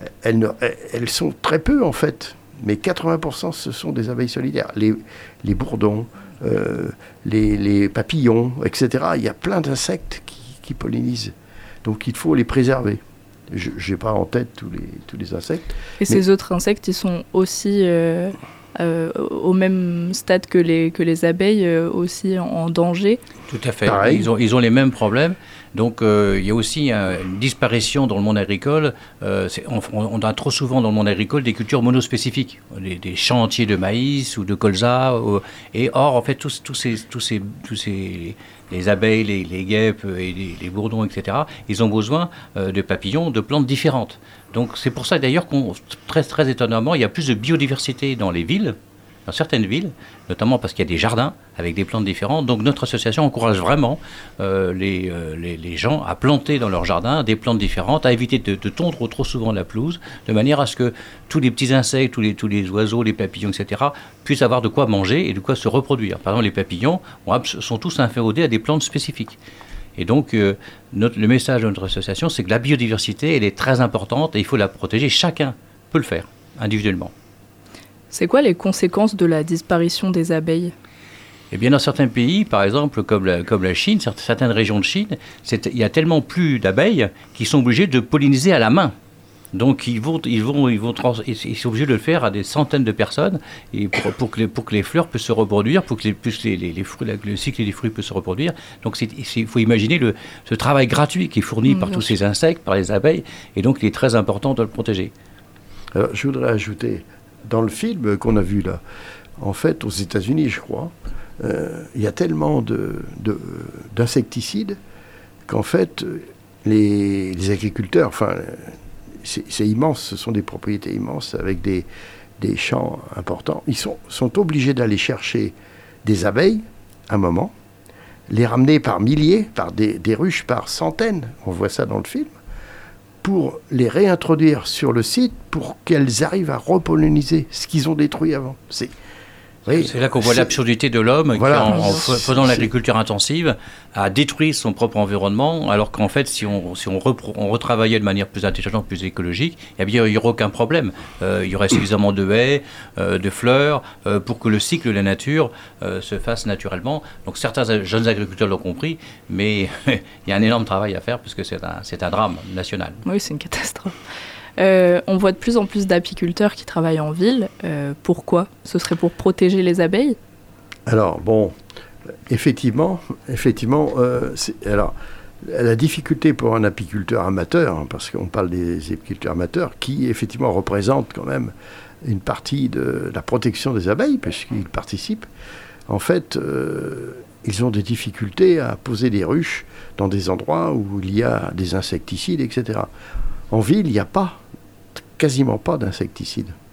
elles, ne- elles sont très peu en fait, mais 80% ce sont des abeilles solitaires. Les, les bourdons, euh, les, les papillons, etc. Il y a plein d'insectes qui, qui pollinisent. Donc il faut les préserver. Je n'ai pas en tête tous les, tous les insectes. Et ces autres insectes, ils sont aussi euh, euh, au même stade que les, que les abeilles, euh, aussi en, en danger. Tout à fait. Pareil. Ils ont, ils ont les mêmes problèmes. Donc, euh, il y a aussi une disparition dans le monde agricole. Euh, on, on a trop souvent dans le monde agricole des cultures monospécifiques, des, des champs entiers de maïs ou de colza. ou- et or, en fait, tous, tous ces, tous ces, tous ces, les abeilles, les, les guêpes et les, les bourdons, etc., ils ont besoin euh, de papillons, de plantes différentes. Donc, c'est pour ça d'ailleurs qu'on, très, étonnamment, il y a plus de biodiversité dans les villes dans certaines villes, notamment parce qu'il y a des jardins avec des plantes différentes. Donc notre association encourage vraiment euh, les, euh, les, gens à planter dans leur jardin des plantes différentes, à éviter de, tondre trop souvent la pelouse, de manière à ce que tous les petits insectes, tous les, oiseaux, les papillons, etc., puissent avoir de quoi manger et de quoi se reproduire. Par exemple, les papillons sont tous inféodés à des plantes spécifiques. Et donc, euh, notre- le message de notre association, c'est que la biodiversité, elle est très importante et il faut la protéger. Chacun peut le faire, individuellement. C'est quoi les conséquences de la disparition des abeilles? Eh bien, dans certains pays, par exemple, comme la, comme la Chine, cer- certaines régions de Chine, il y a tellement plus d'abeilles qu'ils sont obligés de polliniser à la main. Donc, ils vont, ils vont, ils vont, trans- ils ils sont obligés de le faire à des centaines de personnes et pour, pour que, les, pour que les fleurs puissent se reproduire, pour que les, puissent les, les- les fruits, la- le cycle des fruits puisse se reproduire. Donc, il faut imaginer le, ce travail gratuit qui est fourni Mm, par tous sûr. ces insectes, par les abeilles, et donc il est très important de le protéger. Alors, je voudrais ajouter, dans le film qu'on a vu là, en fait, aux États-Unis, je crois, euh, il y a tellement de- de- d'insecticides qu'en fait, les, les agriculteurs, enfin, c'est immense, ce sont des propriétés immenses avec des, des champs importants, ils sont, sont obligés d'aller chercher des abeilles, un moment, les ramener par milliers, par des, des ruches par centaines, on voit ça dans le film, pour les réintroduire sur le site pour qu'elles arrivent à repolliniser ce qu'ils ont détruit avant. C'est, Oui. C'est là qu'on voit l'absurdité de l'homme Voilà. qui, en, en fa- faisant l'agriculture intensive, a détruit son propre environnement, alors qu'en fait, si on, si on, repro- on retravaillait de manière plus intelligente, plus écologique, eh bien, il n'y aurait aucun problème. Euh, il y aurait suffisamment de haies, euh, de fleurs, euh, pour que le cycle de la nature euh, se fasse naturellement. Donc certains jeunes agriculteurs l'ont compris, mais il y a un énorme travail à faire, puisque c'est un, c'est un drame national. Oui, c'est une catastrophe. Euh, on voit de plus en plus d'apiculteurs qui travaillent en ville. Euh, pourquoi? Ce serait pour protéger les abeilles? Alors, bon, effectivement, effectivement, euh, la difficulté pour un apiculteur amateur, hein, parce qu'on parle des apiculteurs amateurs, qui effectivement représentent quand même une partie de la protection des abeilles, puisqu'ils participent, en fait, ils ont des difficultés à poser des ruches dans des endroits où il y a des insecticides, etc. En ville, il n'y a pas, quasiment pas d'insecticides.